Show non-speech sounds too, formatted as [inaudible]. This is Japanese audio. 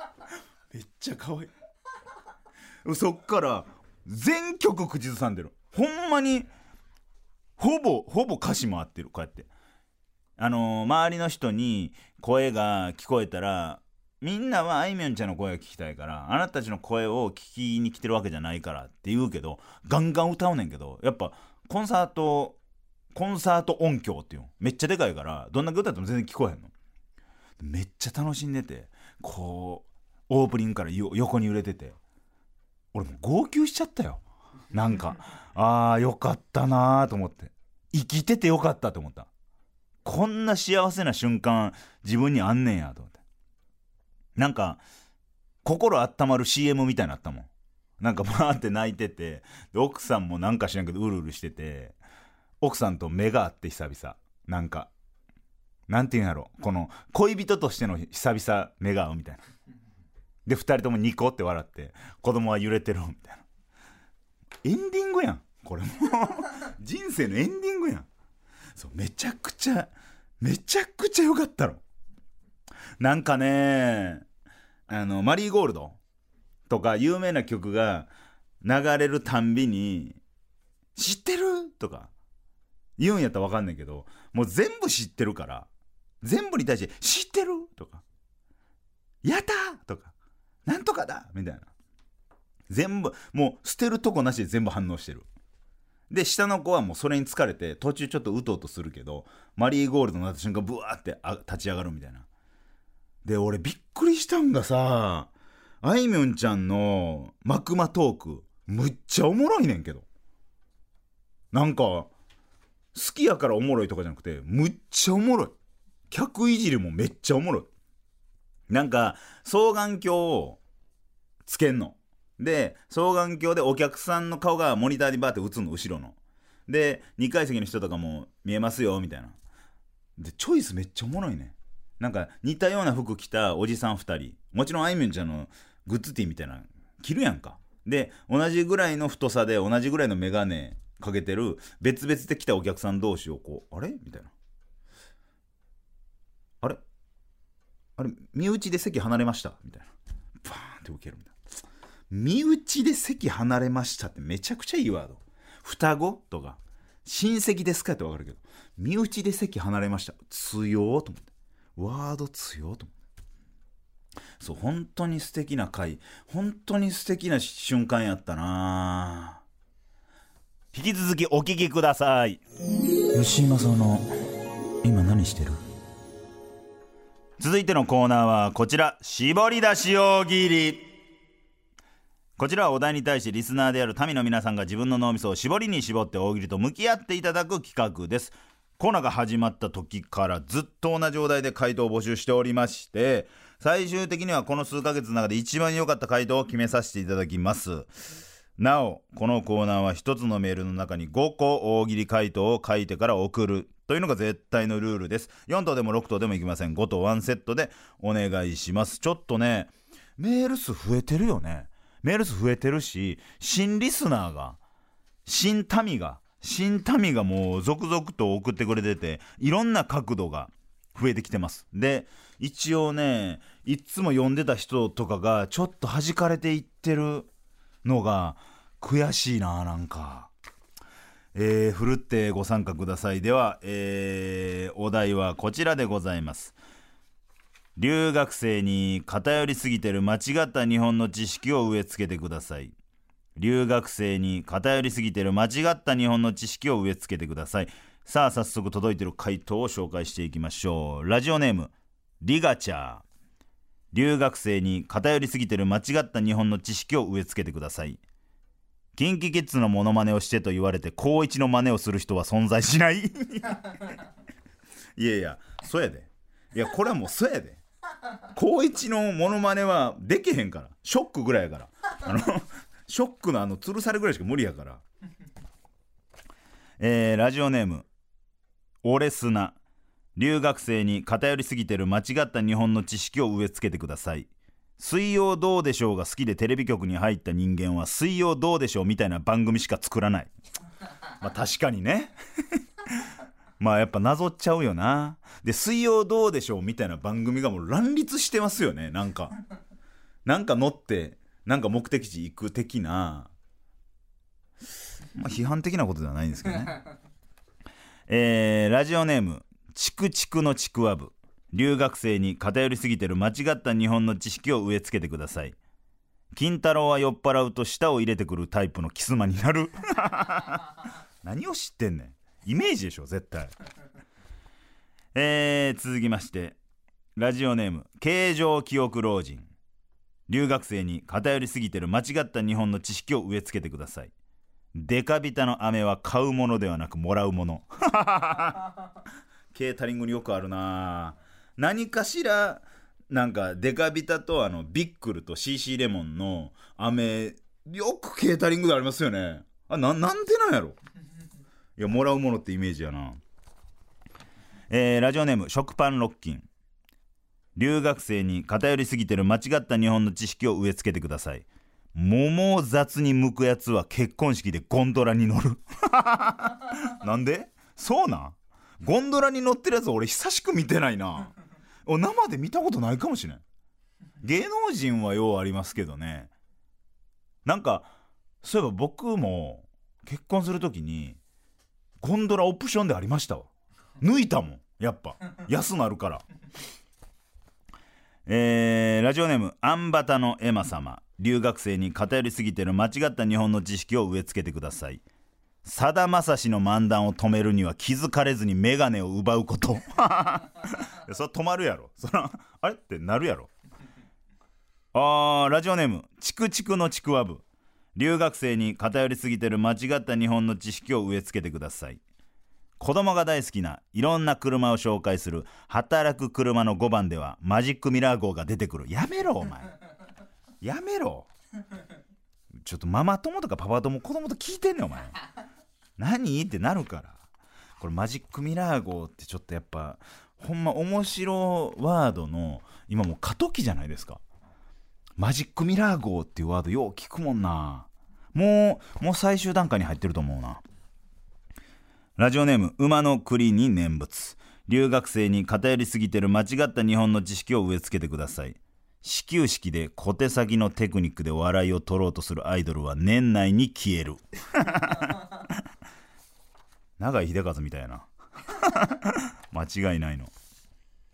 めっちゃ可愛い。そっから全曲口ずさんでる。ほんまにほぼほぼ歌詞も合ってる。こうやって。あのー周りの人に声が聞こえたらみんなはあいみょんちゃんの声が聞きたいからあなたたちの声を聞きに来てるわけじゃないからって言うけどガンガン歌うねんけどやっぱコンサートコンサート音響っていうのめっちゃでかいからどんな歌っても全然聞こえへんの。めっちゃ楽しんでてこうオープニングから横に揺れてて俺もう号泣しちゃったよ。なんかあーよかったなーと思って。生きててよかったと思った。こんな幸せな瞬間自分にあんねんやと思って。なんか心温まる CM みたいになったもん。なんかバーって泣いててで奥さんもなんか知らんけどうるうるしてて奥さんと目が合って久々。なんかなんていうんやろこの恋人としての久々目が合うみたいな。で2人ともニコって笑って子供は揺れてるみたいな。エンディングやん。これも [laughs] 人生のエンディングやんそうめちゃくちゃめちゃくちゃ良かったのなんかねあのマリーゴールドとか有名な曲が流れるたんびに「知ってる?」とか言うんやったら分かんないけどもう全部知ってるから全部に対して「知ってる?」とか「やった!」とか「なんとかだ!」みたいな全部もう捨てるとこなしで全部反応してるで下の子はもうそれに疲れて途中ちょっとうとうとするけどマリーゴールドになった瞬間ブワーってあ立ち上がるみたいな。で俺びっくりしたんがさあいみょんちゃんのマクマトークむっちゃおもろいねんけど。なんか好きやからおもろいとかじゃなくてむっちゃおもろい。客いじりもめっちゃおもろい。なんか双眼鏡をつけんの。で双眼鏡でお客さんの顔がモニターにバーって映るの後ろの。で2階席の人とかも見えますよみたいな。でチョイスめっちゃおもろいね。なんか似たような服着たおじさん2人。もちろんあいみょんちゃんのグッズティーみたいな着るやんか。で同じぐらいの太さで同じぐらいの眼鏡かけてる別々で来たお客さん同士をこうあれ？みたいな。あれ？あれ身内で席離れました？みたいな。バーンって受けるみたいな。身内で席離れましたってめちゃくちゃいいワード。双子とか親戚ですかってわかるけど身内で席離れました。強ーと思って。ワード強ーと思って。そう本当に素敵な回。本当に素敵な瞬間やったな。引き続きお聞きください。吉井正夫の今何してる？続いてのコーナーはこちら。絞り出し大喜利こちらはお題に対してリスナーである民の皆さんが自分の脳みそを絞りに絞って大喜利と向き合っていただく企画です。コーナーが始まった時からずっと同じお題で回答を募集しておりまして最終的にはこの数ヶ月の中で一番良かった回答を決めさせていただきます。なおこのコーナーは1つのメールの中に5個大喜利回答を書いてから送るというのが絶対のルールです。4等でも6等でもいきません。5等1セットでお願いします。ちょっとねメール数増えてるよね。メール数増えてるし新リスナーが新民が新民がもう続々と送ってくれてていろんな角度が増えてきてます。で一応ねいっつも読んでた人とかがちょっと弾かれていってるのが悔しいななんか。えー、ふるってご参加ください。では、えーお題はこちらでございます。留学生に偏りすぎてる間違った日本の知識を植え付けてください。留学生に偏りすぎてる間違った日本の知識を植え付けてください。さあ早速届いてる回答を紹介していきましょう。ラジオネームリガチャー。留学生に偏りすぎてる間違った日本の知識を植え付けてください。キンキキッズのモノマネをしてと言われて高一の真似をする人は存在しない。[laughs] いやいやそうやで。いやこれはもうそうやで。高一のモノマネはできへんから。ショックぐらいやから。あの [laughs] ショックのあの吊るされぐらいしか無理やから。えーラジオネーム。オレスナ。留学生に偏りすぎてる間違った日本の知識を植え付けてください。水曜どうでしょうが好きでテレビ局に入った人間は水曜どうでしょうみたいな番組しか作らない。まあ確かにね。まあやっぱなぞっちゃうよな。で水曜どうでしょうみたいな番組がもう乱立してますよねなんか。なんか乗ってなんか目的地行く的な。まあ批判的なことではないんですけどね。[laughs] えーラジオネームチクチクのちくわぶ。留学生に偏りすぎてる間違った日本の知識を植え付けてください。金太郎は酔っ払うと舌を入れてくるタイプのキスマになる。[laughs] 何を知ってんねん。イメージでしょ絶対。えー、続きましてラジオネーム形状記憶老人。留学生に偏りすぎてる間違った日本の知識を植え付けてください。デカビタの飴は買うものではなくもらうもの。ケータリングによくあるな。何かしらなんかデカビタとあのビックルと CC レモンの飴よくケータリングでありますよね。あななんでなんやろ？やもらうものってイメージやな。えーラジオネーム食パンロッキン。留学生に偏りすぎてる間違った日本の知識を植え付けてください。桃を雑に剥くやつは結婚式でゴンドラに乗る。[laughs] なんで？そうなん？ゴンドラに乗ってるやつ俺久しく見てないな。生で見たことないかもしれん。芸能人はようありますけどね。なんかそういえば僕も結婚する時にゴンドラオプションでありましたわ。抜いたもんやっぱ。[laughs] 安なるから。えーラジオネームアンバタのエマ様。留学生に偏りすぎてる間違った日本の知識を植え付けてください。さだまさしの漫談を止めるには気づかれずに眼鏡を奪うこと。[laughs] それ止まるやろ。そらあれ？ってなるやろ。あーラジオネームチクチクのちくわぶ留学生に偏りすぎてる間違った日本の知識を植え付けてください。子供が大好きないろんな車を紹介する働く車の5番ではマジックミラー号が出てくる。やめろお前。やめろ。ちょっとママ友とかパパ友子供と聞いてんねんお前。何？ってなるから。これマジックミラー号ってちょっとやっぱほんま面白ワードの今もう過渡期じゃないですか。マジックミラー号っていうワードよう聞くもんな。もうもう最終段階に入ってると思うな。ラジオネーム馬の栗に念仏。留学生に偏りすぎてる間違った日本の知識を植え付けてください。始球式で小手先のテクニックで笑いを取ろうとするアイドルは年内に消える。[laughs] 永井秀和みたいな。[laughs] 間違いないの。